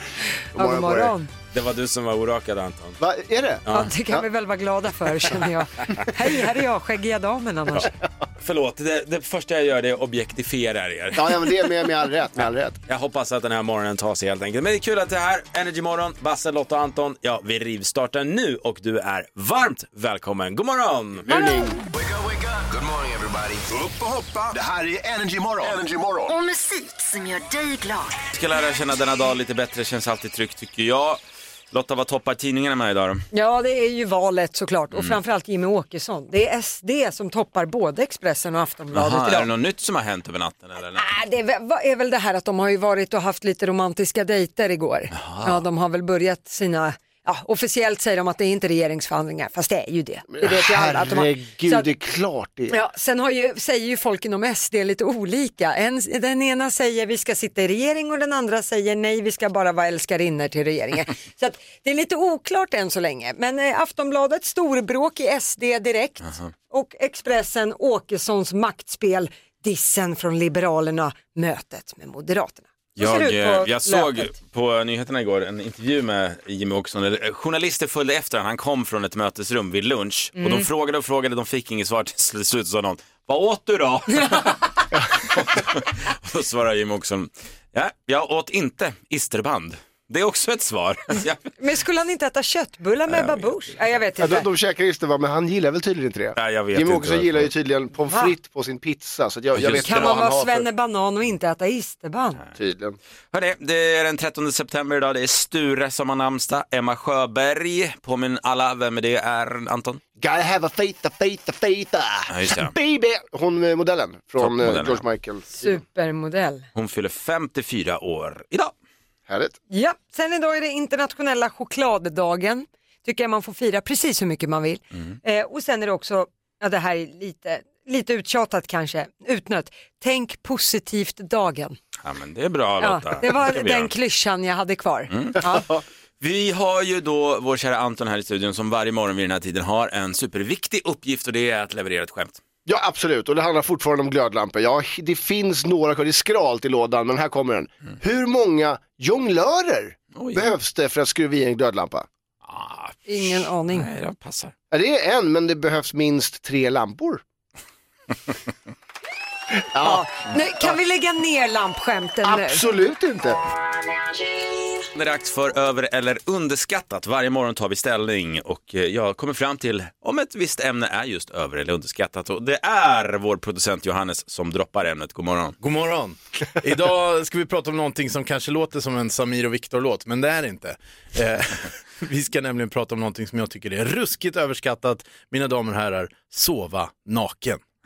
God morgon. Det var du som var orakad Anton. Va, är det? Ja, det kan vi väl vara glada för känner jag. Hej, här är jag, skäggiga damen annars. Förlåt, det, det första jag gör det är objektifierar er. Ja, ja men det är med, med all rätt. Med all rätt. Jag hoppas att den här morgonen tar sig helt enkelt. Men det är kul att det är här. Energy Morgon, Basse, Lotta och Anton. Ja, vi rivstartar nu och du är varmt välkommen. God morgon! Morning. Wake up, wake up. Good morning everybody. Upp och hoppa. Det här är Energy Morgon. Energy Morgon. Och musik som gör dig glad. Vi ska lära känna denna dag lite bättre, känns alltid tryggt tycker jag. Lotta, vad toppar tidningarna med idag då? Ja, det är ju valet såklart och framförallt Jimmy Åkesson. Det är SD som toppar både Expressen och Aftonbladet Jaha, är idag. det något nytt som har hänt över natten eller? Nej, det är, är väl det här att de har ju varit och haft lite romantiska dejter igår. Ja, de har väl börjat sina, ja, officiellt säger de att det är inte regeringsförhandlingar, fast det är ju det. Det vet ju alla att de har. Herregud, att- det är klart det är. Ja, sen har ju, säger ju folk inom SD lite olika. En, den ena säger vi ska sitta i regering och den andra säger nej, vi ska bara vara älskarinnor till regeringen. Så att det är lite oklart än så länge. Men eh, Aftonbladet storbråk i SD direkt och Expressen Åkessons maktspel, dissen från Liberalerna, mötet med Moderaterna. Jag, på eh, jag såg löpet. på nyheterna igår en intervju med Jimmy Åkesson. Eh, Journalister följde efter honom. Han kom från ett mötesrum vid lunch. Och Mm. de frågade och frågade, de fick inget svar. Till slut sa någon, vad åt du då? och då svarade Jimmy Åkesson, ja, jag åt inte isterband. Det är också ett svar. Ja, Men skulle han inte äta köttbullar med babouche? Ja, jag vet Ja, inte. de, de käkar just det, va, men han gillar väl tydligen inte det. Ja, jag vet Jimmy inte Åkesson gillar ju tydligen pommes frites på sin pizza. Så jag, jag vet Kan man vara svennebanan och inte äta isterband? Tydligen. Hörrni, det är den 13 september idag. Det är Sture som har namnsdag. Emma Sjöberg. Påminn alla vem det är, Anton? Gotta have a faith, a faith, a faith. Ja. Baby! Hon modellen från eh, George Michael. Supermodell. Hon fyller 54 år idag. Härligt. Ja, sen idag är det internationella chokladdagen. Tycker jag man får fira precis hur mycket man vill. Eh, och sen är det också, ja det här är lite, lite uttjatat kanske, utnött. Tänk positivt-dagen. Ja, men det är bra Ja, Lotta. det var vi den klyschan jag hade kvar. Ja. Vi har ju då vår kära Anton här i studion som varje morgon vid den här tiden har en superviktig uppgift och det är att leverera ett skämt. Ja absolut, och det handlar fortfarande om glödlampor. Ja, det finns några kvar, det är skralt i lådan, men här kommer den. Hur många jonglörer Oj. behövs det för att skruva i en glödlampa? Ah, Ingen aning. nej, det passar. Ja, det är en, men det behövs minst tre lampor. Ja. Nu, kan vi lägga ner lampskämten nu? Absolut inte. Det är dags för över eller underskattat. Varje morgon tar vi ställning och eh, jag kommer fram till om ett visst ämne är just över eller underskattat. Och det är vår producent Johannes som droppar ämnet. God morgon. God morgon. Idag ska vi prata om någonting som kanske låter som en Samir och Viktor-låt, men det är det inte. Eh, vi ska nämligen prata om någonting som jag tycker är ruskigt överskattat, mina damer och herrar, sova naken.